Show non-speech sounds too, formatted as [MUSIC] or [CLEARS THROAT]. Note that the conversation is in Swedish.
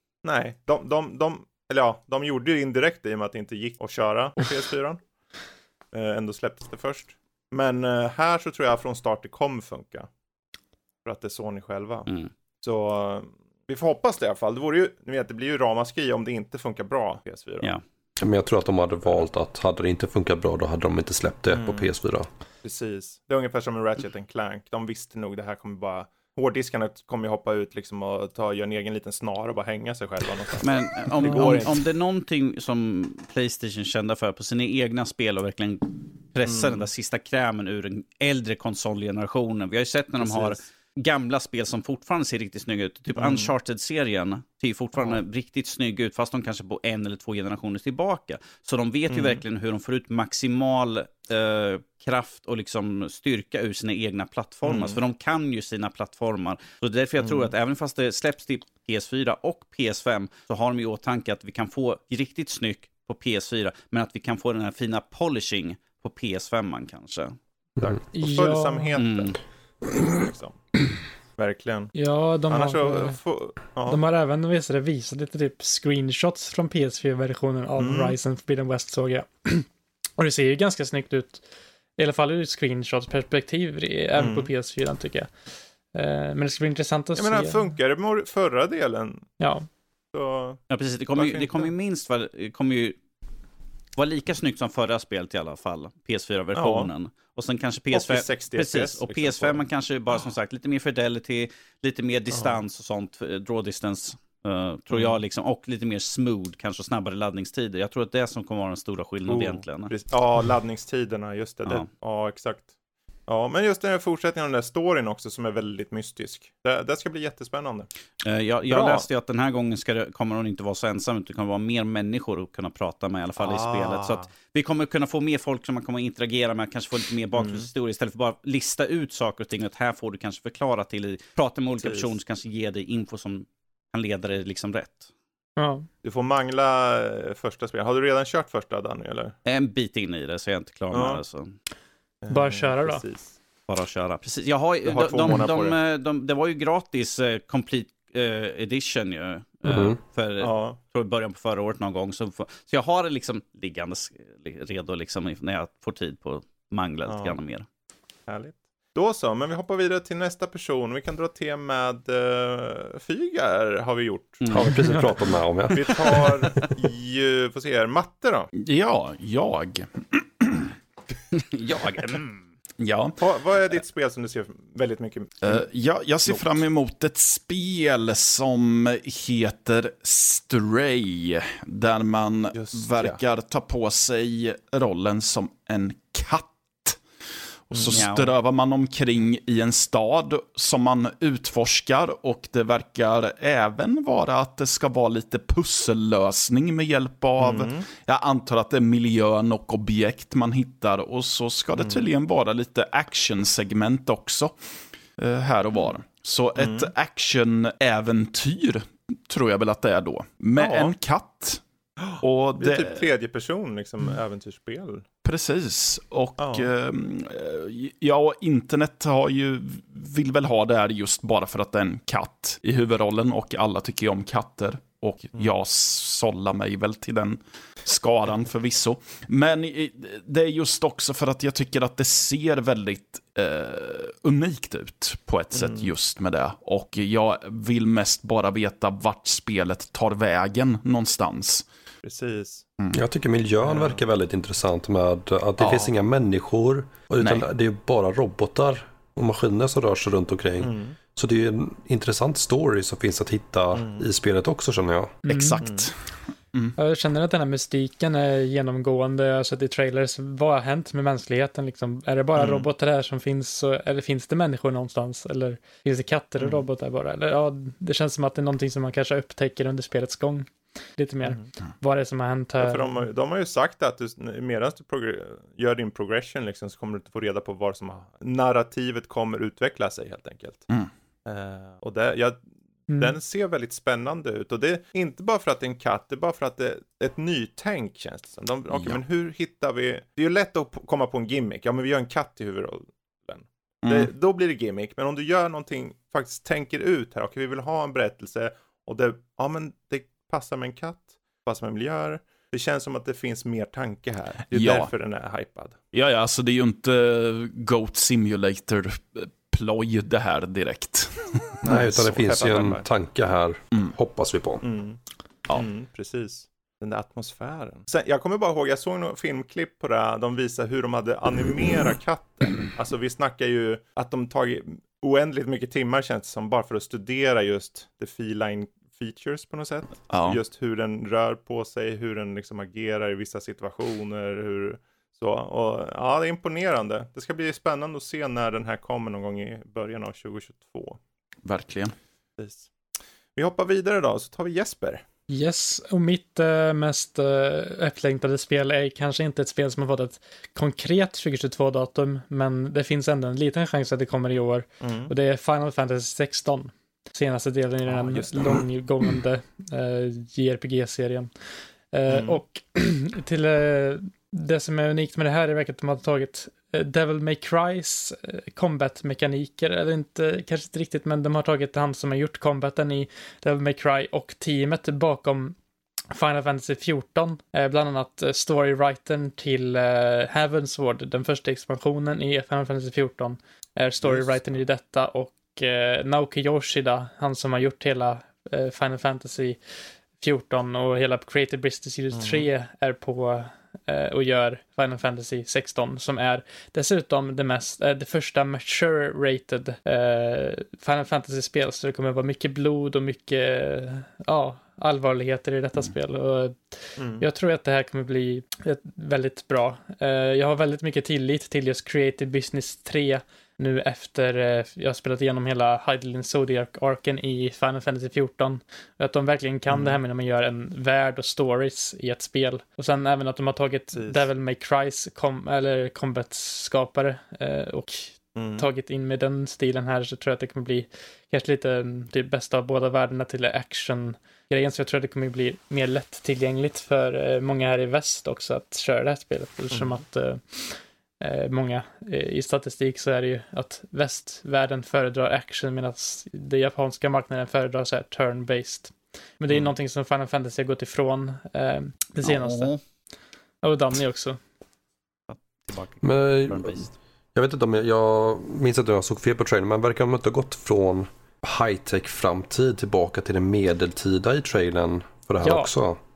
Nej, de, de, de, eller ja, de gjorde ju indirekt det i och med att det inte gick att köra på PS4. [LAUGHS] eh, ändå släpptes det först. Men eh, här så tror jag från start det kommer funka. För att det är Sony själva. Mm. Så eh, vi får hoppas det i alla fall. Det, vore ju, ni vet, det blir ju ramaskri om det inte funkar bra på PS4. Ja. Men jag tror att de hade valt att hade det inte funkat bra då hade de inte släppt det på Mm. PS4. Precis. Det är ungefär som med Ratchet and Clank. De visste nog det här kommer bara Hårddiskarna kommer ju hoppa ut liksom och ta, göra en egen liten snara och bara hänga sig själva någonstans. Men om, Det om, om det är någonting som Playstation kända för på sina egna spel och verkligen pressa Mm. den där sista krämen ur den äldre konsolgenerationen. Vi har ju sett när de har Precis. Gamla spel som fortfarande ser riktigt snygga ut. Typ Mm. Uncharted-serien ser ju fortfarande riktigt snygg ut, fast de kanske på en eller två generationer tillbaka. Så de vet ju Mm. verkligen hur de får ut maximal eh, kraft och liksom styrka ur sina egna plattformar. Mm. För de kan ju sina plattformar. Så det är därför jag tror Mm. att även fast det släpps till PS4 och PS5 så har de i åtanke att vi kan få riktigt snyggt på PS4, men att vi kan få den här fina polishing på PS5 kanske. Och Ja, följsamheten. Mm. Liksom. Verkligen. ja de, Annars har, så... Ja. de har även visade, visat lite typ screenshots från PS4-versionen av Mm. Horizon Forbidden West såg jag. [CLEARS THROAT] Och det ser ju ganska snyggt ut. I alla fall ur screenshots-perspektiv, i- även Mm. på PS4 tycker jag. Eh, Men det ska bli intressant att Jag se. menar, funkar det med förra delen Ja, så... Ja, precis. Det kommer ju, det kommer ju minst det kommer ju vara lika snyggt som förra spelet i alla fall. PS4-versionen. Och sen kanske PS5... 60 Precis, och liksom, PS5 på man kanske bara som sagt lite mer fidelity, lite mer distans och sånt, eh, draw distance. eh, tror Mm. jag liksom, och lite mer smooth, kanske snabbare laddningstider. Jag tror att det är som kommer vara den stora skillnaden Oh, egentligen. precis. Ja, laddningstiderna, just det. Ja. Ja, det, ja exakt. Ja, men just den här fortsättningen av den där storyn också som är väldigt mystisk. Det, det ska bli jättespännande. Eh, Jag, jag läste ju att den här gången ska det, kommer hon inte vara så ensam, utan det kommer vara mer människor att kunna prata med i alla fall i Ah. spelet. Så att vi kommer kunna få mer folk som man kommer att interagera med, kanske få lite mer bakgrundshistoria istället för bara lista ut saker och ting. Att här får du kanske förklara till, prata med olika Precis. personer som kanske ger dig info som kan leda dig liksom rätt. ja. Du får mangla eh, första spelet. Har du redan kört första Danny eller? En bit in i det så jag är inte klar med Ja. det. Så. Bara Eh, köra då. Precis. Bara köra. Precis. Jag har, har de, två de, månader på de, dig. de, de, det var ju gratis eh, complete eh, edition ju. Mhm. För Ja, tror början på förra året någon gång. Så, så jag har det liksom liggandes redo liksom när jag får tid på att mangla lite Ja. grann mer. härligt. Då så, men vi hoppar vidare till nästa person. Vi kan dra till med uh, Fygar har vi gjort. Mm. Har vi precis pratat med om ja. Vi tar ju, får se här, matte då. Ja, jag. [LAUGHS] jag, mm. Ja. Ha, vad är ditt spel som du ser väldigt mycket? Eh, jag, jag ser fram emot ett spel som heter Stray. Där man Just verkar ta på sig rollen som en katt. Och så Mm, strövar man omkring i en stad som man utforskar och det verkar även vara att det ska vara lite pussellösning med hjälp av, Mm. jag antar att det är miljön och objekt man hittar och så ska det tydligen vara lite actionsegment också eh, här och var. Så Mm. ett actionäventyr tror jag väl att det är då. Med Ja. en katt. Och Det är det, typ tredje person, liksom äventyrsspel. Precis. Och Ja. eh, ja, internet har ju, vill väl ha det här just bara för att det är en katt i huvudrollen och alla tycker ju om katter. Och Mm. jag sållar mig väl till den skaran förvisso. Men det är just också för att jag tycker att det ser väldigt eh, unikt ut på ett sätt Mm. just med det. Och jag vill mest bara veta vart spelet tar vägen någonstans. Precis. Jag tycker miljön verkar väldigt intressant med att det Ja. finns inga människor. Utan Nej. det är bara robotar och maskiner som rör sig runt omkring. Mm. Så det är en intressant story som finns att hitta i spelet också känner jag. Mm. Exakt. Jag känner att den här mystiken är genomgående, jag har sett i trailers, vad har hänt med mänskligheten liksom? Är det bara Mm. robotar här som finns, eller finns det människor någonstans? Eller finns det katter och Mm. robotar bara? Eller ja, det känns som att det är någonting som man kanske upptäcker under spelets gång. Lite mer. Mm. Vad är det som har hänt Ja, här? för de, har- de har ju sagt att du, medan du gör din progression liksom, så kommer du inte få reda på vad som har, narrativet kommer utveckla sig helt enkelt. Mm. Eh, och det, jag, Mm. den ser väldigt spännande ut och det är inte bara för att det är en katt, det är bara för att det är ett nytänk känns det som. De, okej, Ja. men hur hittar vi, det är ju lätt att komma på en gimmick, ja men vi gör en katt i huvudrollen. Mm. Det, då blir det gimmick, men om du gör någonting, faktiskt tänker ut här, okej vi vill ha en berättelse och det, ja men det passar med en katt, passar med miljöer. Det känns som att det finns mer tanke här. Det är Ja. därför den är hypad. Ja, ja, alltså det är ju inte Goat Simulator-ploj det här direkt. [LAUGHS] Nej, utan det finns ju en tanke här, Mm. hoppas vi på. Mm. Ja. Mm, precis. Den där atmosfären. Sen, jag kommer bara ihåg, jag såg något filmklipp på det här, de visade hur de hade animerat katten. Alltså vi snackar ju att de tagit oändligt mycket timmar känns det som, bara för att studera just the feline features på något sätt. Ja. Just hur den rör på sig, hur den liksom agerar i vissa situationer, hur så. Och ja, det är imponerande. Det ska bli spännande att se när den här kommer någon gång i början av 2022. Verkligen. Precis. Vi hoppar vidare då, så tar vi Jesper. Yes, och mitt eh, mest uh, efterlängtade spel är kanske inte ett spel som har fått ett konkret 2022-datum, men det finns ändå en liten chans att det kommer i år. Mm. Och det är Final Fantasy 16. Senaste delen i Ja, den just det. långgående uh, JRPG-serien. Eh, Mm. Och [CLEARS THROAT] till eh, det som är unikt med det här är verkligen att de har tagit eh, Devil May Crys eh, combat-mekaniker, eller inte, kanske inte riktigt, men de har tagit han som har gjort combaten i Devil May Cry och teamet bakom Final Fantasy 14, eh, bland annat eh, storywritern till eh, Heavensward, den första expansionen i Final Fantasy 14, är storywritern i detta och eh, Naoki Yoshida, han som har gjort hela eh, Final Fantasy 14 och hela Creative Business Series Mm. 3 är på eh, och gör Final Fantasy 16 som är dessutom det mest, eh, det första mature rated eh, Final Fantasy-spel så det kommer vara mycket blod och mycket, ja, allvarligheter i detta spel och Mm. jag tror att det här kommer bli väldigt bra. Eh, jag har väldigt mycket tillit till just Creative Business 3 nu efter eh, jag har spelat igenom hela Hydralin Zodiac-arken i Final Fantasy 14. Och att de verkligen kan Mm. det här med när man gör en värld och stories i ett spel. Och sen även att de har tagit Precis. Devil May Crys com- eller combat-skapare eh, och Mm. tagit in med den stilen här så tror jag att det kommer bli kanske lite mm, det bästa av båda världarna till action grejen så jag tror att det kommer bli mer lättillgängligt för eh, många här i väst också att köra det här spelet eftersom Mm. att många eh, i statistik så är det ju att västvärlden föredrar action medan den japanska marknaden föredrar så här turn-based. Men det är Mm. någonting som Final Fantasy har gått ifrån eh, det senaste. Och Danny också. Tillbaka. Men Turn-based. jag vet inte om jag, jag minns att jag såg fel på trailern, men verkar de inte ha gått från high-tech framtid tillbaka till det medeltida i trailern för det här Ja. också?